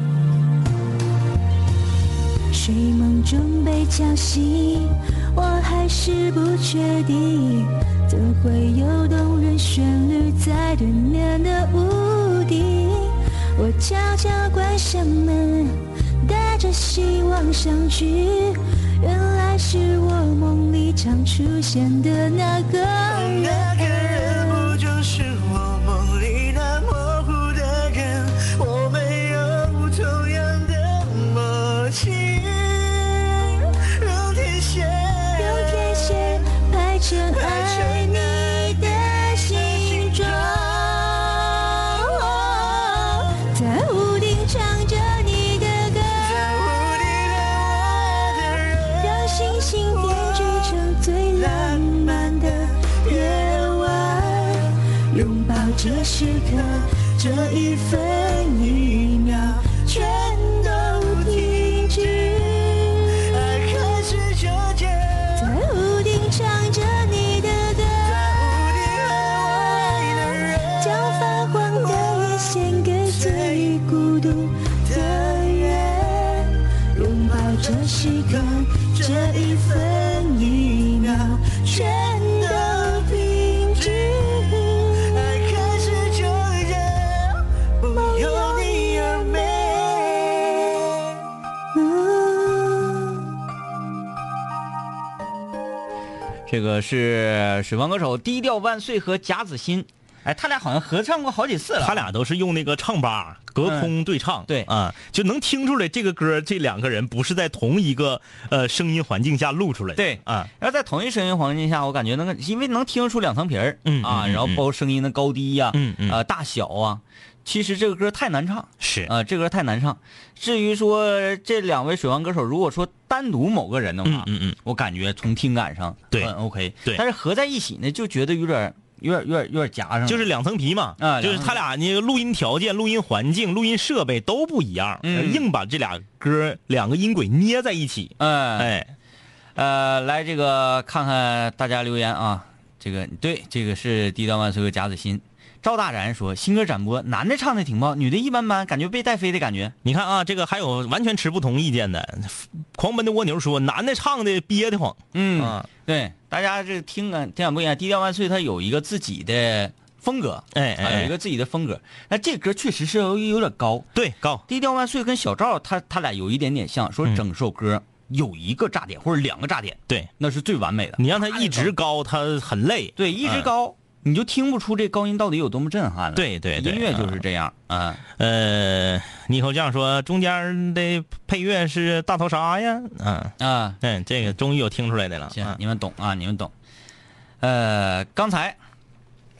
睡梦中被叫醒，我还是不确定，怎会有动人旋律在对面的屋顶？我悄悄关上门，带着希望上去，原来是我梦里常出现的那个人。那个人不就是我梦里那模糊的人？我没有同样的默契，用天线，用天线排成爱你的形状，在屋顶唱着你的在歌，屋顶和我的人，让星星点缀成最浪漫的夜晚，拥抱这时刻，这一分一秒全都停止，爱开始纠结，在屋顶唱着你的歌。在屋顶和我的人，将泛黄的夜献给最孤独的人，拥抱这时刻，这一分一秒全都停止。爱开始纠结，梦有有你你而而美。嗯这个是水房歌手低调万岁和贾子欣，哎，他俩好像合唱过好几次了。他俩都是用那个唱吧隔空对唱，对啊，就能听出来这个歌这两个人不是在同一个呃声音环境下录出来的，对啊，然后在同一声音环境下，我感觉能够，因为能听出两层皮儿，嗯啊，嗯嗯然后包括声音的高低呀、嗯嗯呃，大小啊，其实这个歌太难唱，是啊，这歌太难唱。至于说这两位水王歌手，如果说单独某个人的话，嗯嗯嗯我感觉从听感上对很 OK，对但是合在一起呢，就觉得有点有点有点有点夹上了，就是两层皮嘛，啊就是两层皮他俩那个录音条件、录音环境、录音设备都不一样，嗯硬把这俩歌两个音轨捏在一起，嗯哎，呃，来这个看看大家留言啊，这个对，这个是低端万岁和贾子欣。赵大然说：“新歌展播，男的唱的挺棒，女的一般般，感觉被带飞的感觉。你看啊，这个还有完全持不同意见的，狂奔的蜗牛说男的唱的憋得慌，嗯啊啊对，大家这听感听感不一样。低调万岁他有一个自己的风格，哎哎啊有一个自己的风格。那这歌确实是有有点高，对，高，低调万岁跟小赵他他俩有一点点像，说整首歌有一个炸点或者两个炸点，对那是最完美的。你让他一直高，他很累。对一直嗯高，你就听不出这高音到底有多么震撼了。对对对嗯音乐就是这样啊。呃，你以后这样说，中间的配乐是大头啥呀？嗯啊，嗯，这个终于有听出来的了。行，嗯你们懂啊，你们懂。呃，刚才